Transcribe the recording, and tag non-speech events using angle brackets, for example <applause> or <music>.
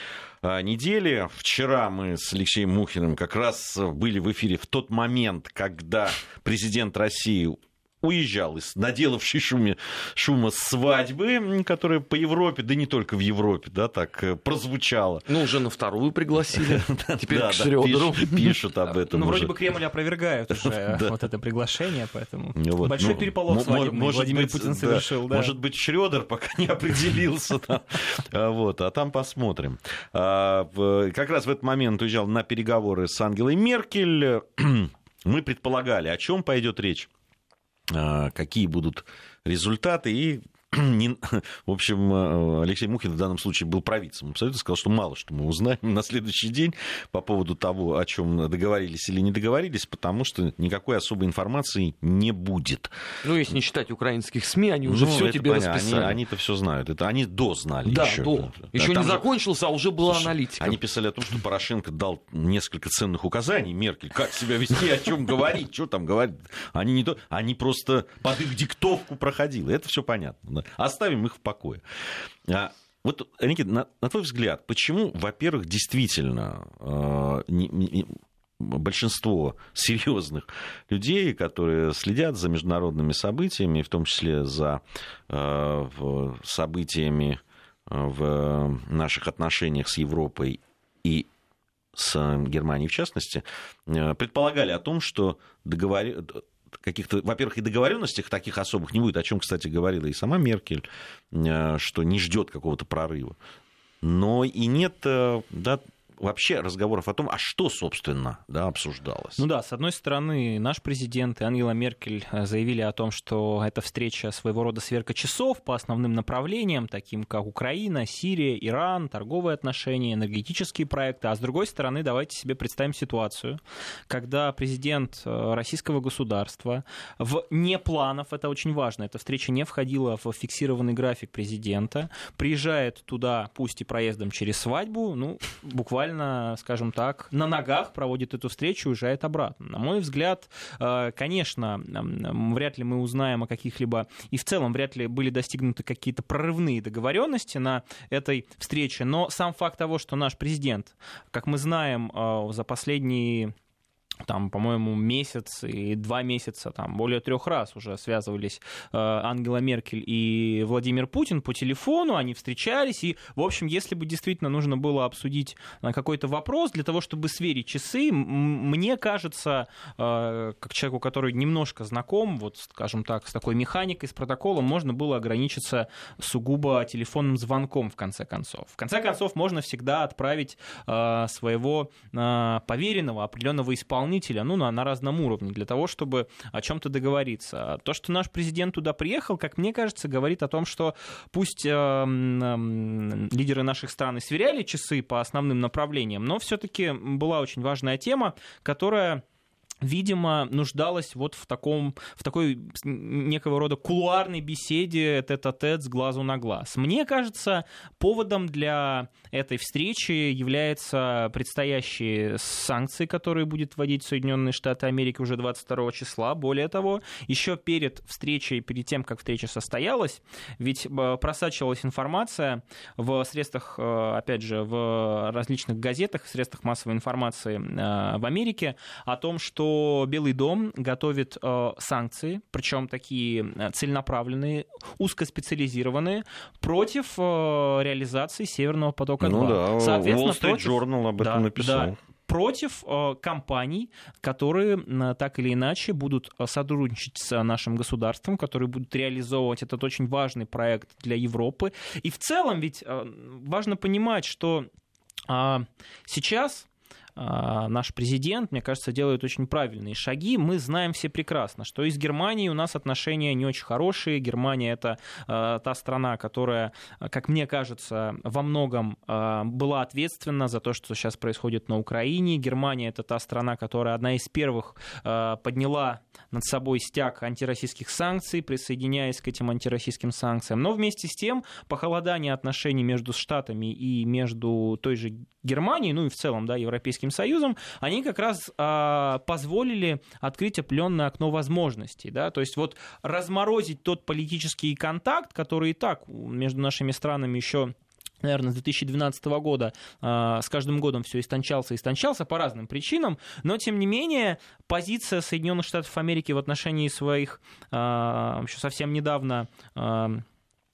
а, недели. Вчера мы с Алексеем Мухиным как раз были в эфире в тот момент, когда президент России уезжал из наделавшей шуме, шума свадьбы, которая по Европе, да не только в Европе, да, так э, прозвучала. Ну, уже на вторую пригласили. <laughs> Теперь к Шрёдеру. Пишут об этом Ну, вроде бы Кремль опровергает <laughs> уже вот это приглашение, поэтому большой ну, переполох свадебный Владимир Путин совершил. Может быть, Шрёдер пока не <laughs> определился. А, вот, а там посмотрим. А, как раз в этот момент уезжал на переговоры с Ангелой Меркель. <clears throat> Мы предполагали, о чем пойдет речь какие будут результаты, и <clears throat> не, в общем, э, Алексей Мухин в данном случае был провидцем. Абсолютно сказал, что мало что мы узнаем на следующий день по поводу того, о чем договорились или не договорились, потому что никакой особой информации не будет. Ну, если не считать украинских СМИ, они уже ну, все тебе понятно. расписали. Они, они-то все знают. Это они дознали да, еще. До. Еще не закончился, а уже была Слушай, аналитика. Они писали о том, что Порошенко дал несколько ценных указаний Меркель, как себя вести, о чем говорить, что там говорить. Они не то, они просто под их диктовку проходили. Это все понятно. Оставим их в покое. А, вот, Никита, на, на твой взгляд, почему, во-первых, действительно э, не, не, большинство серьезных людей, которые следят за международными событиями, в том числе за э, событиями в наших отношениях с Европой и с Германией в частности, э, предполагали о том, что договор каких-то, во-первых, и договоренностях таких особых не будет, о чем, кстати, говорила и сама Меркель, э, что не ждет какого-то прорыва. Но и нет э, да, вообще разговоров о том, а что, собственно, да, обсуждалось. Ну да, с одной стороны, наш президент и Ангела Меркель э, заявили о том, что это встреча своего рода сверка часов по основным направлениям, таким как Украина, Сирия, Иран, торговые отношения, энергетические проекты. А с другой стороны, давайте себе представим ситуацию, когда президент э, российского государства в не планов, это очень важно, эта встреча не входила в фиксированный график президента, приезжает туда, пусть и проездом через свадьбу, ну, буквально буквально, скажем так, на ногах проводит эту встречу и уезжает обратно. На мой взгляд, э, конечно, вряд ли мы узнаем о каких-либо, и в целом вряд ли были достигнуты какие-то прорывные договоренности на этой встрече, но сам факт того, что наш президент, как мы знаем, э, за последние там, по-моему, месяц и два месяца, там, более трех раз уже связывались э, Ангела Меркель и Владимир Путин по телефону, они встречались, и, в общем, если бы действительно нужно было обсудить э, какой-то вопрос для того, чтобы сверить часы, мне кажется, э, как человеку, который немножко знаком, вот, скажем так, с такой механикой, с протоколом, можно было ограничиться сугубо телефонным звонком, в конце концов. В конце концов, можно всегда отправить э, своего э, поверенного, определенного исполнителя исполнителя, ну, на, на разном уровне, для того, чтобы о чем-то договориться. То, что наш президент туда приехал, как мне кажется, говорит о том, что пусть э, э, лидеры наших стран и сверяли часы по основным направлениям, но все-таки была очень важная тема, которая видимо, нуждалась вот в, таком, в такой некого рода кулуарной беседе тет-а-тет с глазу на глаз. Мне кажется, поводом для этой встречи являются предстоящие санкции, которые будет вводить Соединенные Штаты Америки уже 22 числа. Более того, еще перед встречей, перед тем, как встреча состоялась, ведь э, просачивалась информация в средствах, э, опять же, в различных газетах, в средствах массовой информации э, в Америке о том, что что Белый дом готовит э, санкции, причем такие э, целенаправленные, узкоспециализированные, против э, реализации Северного потока-2. Ну да, Соответственно, Wall Street против... Journal об этом да, написал. Да, против э, компаний, которые э, так или иначе будут сотрудничать с нашим государством, которые будут реализовывать этот очень важный проект для Европы. И в целом ведь э, важно понимать, что э, сейчас наш президент, мне кажется, делает очень правильные шаги. Мы знаем все прекрасно, что из Германии у нас отношения не очень хорошие. Германия это та страна, которая, как мне кажется, во многом была ответственна за то, что сейчас происходит на Украине. Германия это та страна, которая одна из первых подняла над собой стяг антироссийских санкций, присоединяясь к этим антироссийским санкциям. Но вместе с тем похолодание отношений между Штатами и между той же Германией, ну и в целом да, Европейским Союзом, они как раз а, позволили открыть определенное окно возможностей. Да? То есть вот разморозить тот политический контакт, который и так между нашими странами еще наверное, с 2012 года э, с каждым годом все истончался и истончался по разным причинам, но, тем не менее, позиция Соединенных Штатов Америки в отношении своих э, еще совсем недавно э,